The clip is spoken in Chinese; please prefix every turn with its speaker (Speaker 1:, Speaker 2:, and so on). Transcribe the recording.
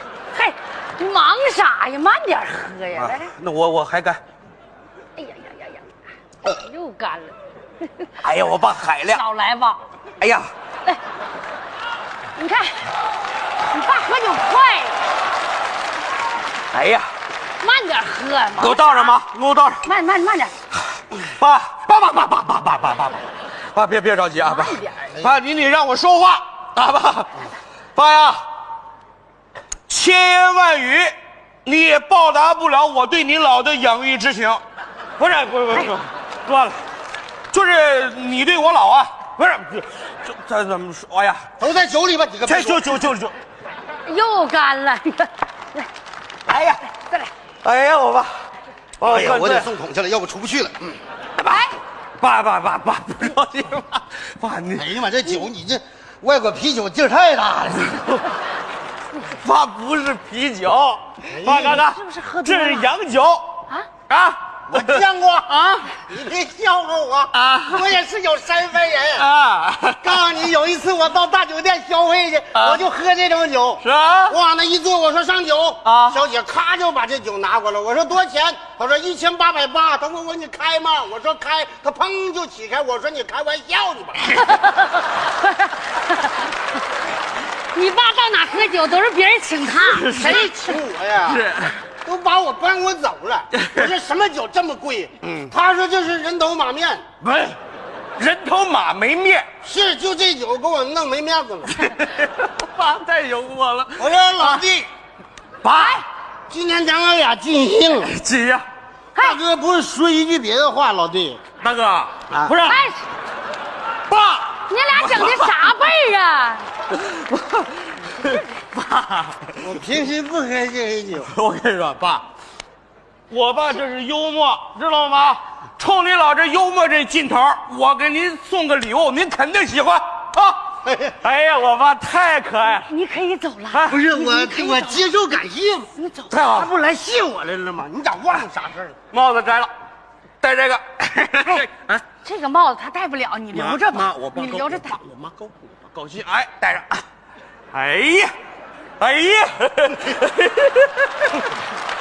Speaker 1: 嘿，你忙啥呀？慢点喝呀！
Speaker 2: 啊
Speaker 1: 来来，
Speaker 2: 那我我还干。
Speaker 1: 哎呀呀呀呀，哎又干了，
Speaker 2: 哎呀，我爸海量，
Speaker 1: 少来吧！
Speaker 2: 哎呀，
Speaker 1: 你看，你爸喝酒快，
Speaker 2: 哎呀，
Speaker 1: 慢点喝。忙
Speaker 2: 给我倒上吧，你给我倒上。
Speaker 1: 慢慢慢点，
Speaker 2: 爸，爸爸爸爸爸爸爸爸爸，爸别别着急啊，爸
Speaker 1: 慢点儿，
Speaker 2: 爸你得让我说话啊，爸，爸呀，千言万语，你也报答不了我对你老的养育之情，不是不是不是，断了，就是你对我老啊，不是，不是这这怎么说？哎呀，
Speaker 3: 都在酒里吧，你个
Speaker 2: 这就就就就，
Speaker 1: 又干了。 你看，来，
Speaker 2: 哎呀，
Speaker 1: 再来。
Speaker 2: 哎呀，我爸，哦
Speaker 3: 哎呀，我
Speaker 2: 得
Speaker 3: 得送桶去了，要不出不去了。嗯
Speaker 1: 哎，
Speaker 2: 爸爸爸爸，不着急，爸爸你
Speaker 3: 哎呀妈，这酒你这外国啤酒劲儿太 大了。
Speaker 2: 爸不是啤酒，爸看看哎
Speaker 1: 是不是喝，多
Speaker 2: 这
Speaker 1: 了
Speaker 2: 是洋酒
Speaker 1: 啊
Speaker 2: 啊！
Speaker 3: 我见过
Speaker 2: 啊
Speaker 3: 你别笑话我
Speaker 2: 啊
Speaker 3: 我也是有身份人。
Speaker 2: 啊，
Speaker 3: 告诉你，有一次我到大酒店消费去，
Speaker 2: 啊
Speaker 3: 我就喝这种酒。
Speaker 2: 是啊
Speaker 3: 我往那一坐，我说上酒
Speaker 2: 啊
Speaker 3: 小姐咔就把这酒拿过来，我说多少钱？她说一千八百八。她问我你开吗？我说开。她砰就起开，我说你开玩笑呢吧？
Speaker 1: 你爸到哪喝酒都是别人请他，哎
Speaker 3: 谁请我呀？
Speaker 2: 是
Speaker 3: 都把我搬我走 了。我说什么酒这么贵？嗯，他说这是人头马面，
Speaker 2: 不是，人头马没 面，
Speaker 3: 是就这酒给我弄没面 子了。
Speaker 2: 爸太幽默了。
Speaker 3: 我说老弟，
Speaker 2: 爸，
Speaker 3: 今天咱哥俩尽兴了。
Speaker 2: 姐呀，
Speaker 3: 大哥不是说一句别的话，老弟，
Speaker 2: 大哥，不是
Speaker 1: 哎，
Speaker 2: 爸，
Speaker 1: 你俩整的啥辈儿啊？
Speaker 2: 爸，
Speaker 3: 我平时不喝这些酒。
Speaker 2: 我跟你说，爸，我爸这是幽默，知道吗？冲你老这幽默这劲头儿，我给您送个礼物，您肯定喜欢啊！哎呀，我爸太可爱了，
Speaker 1: 你可以走了。
Speaker 3: 不是我，我哦接受感谢嘛，
Speaker 1: 你走，
Speaker 2: 太好
Speaker 3: 他
Speaker 2: 了。
Speaker 3: 不来谢我来了吗？你咋忘了啥事儿了？
Speaker 2: 帽子摘了，戴这个。 哎，
Speaker 1: 这个帽子他戴不了，你留着吧。你留着戴。
Speaker 3: 我妈 高我妈
Speaker 2: 高兴，哎，戴上。哎呀，哎呀，哎呀，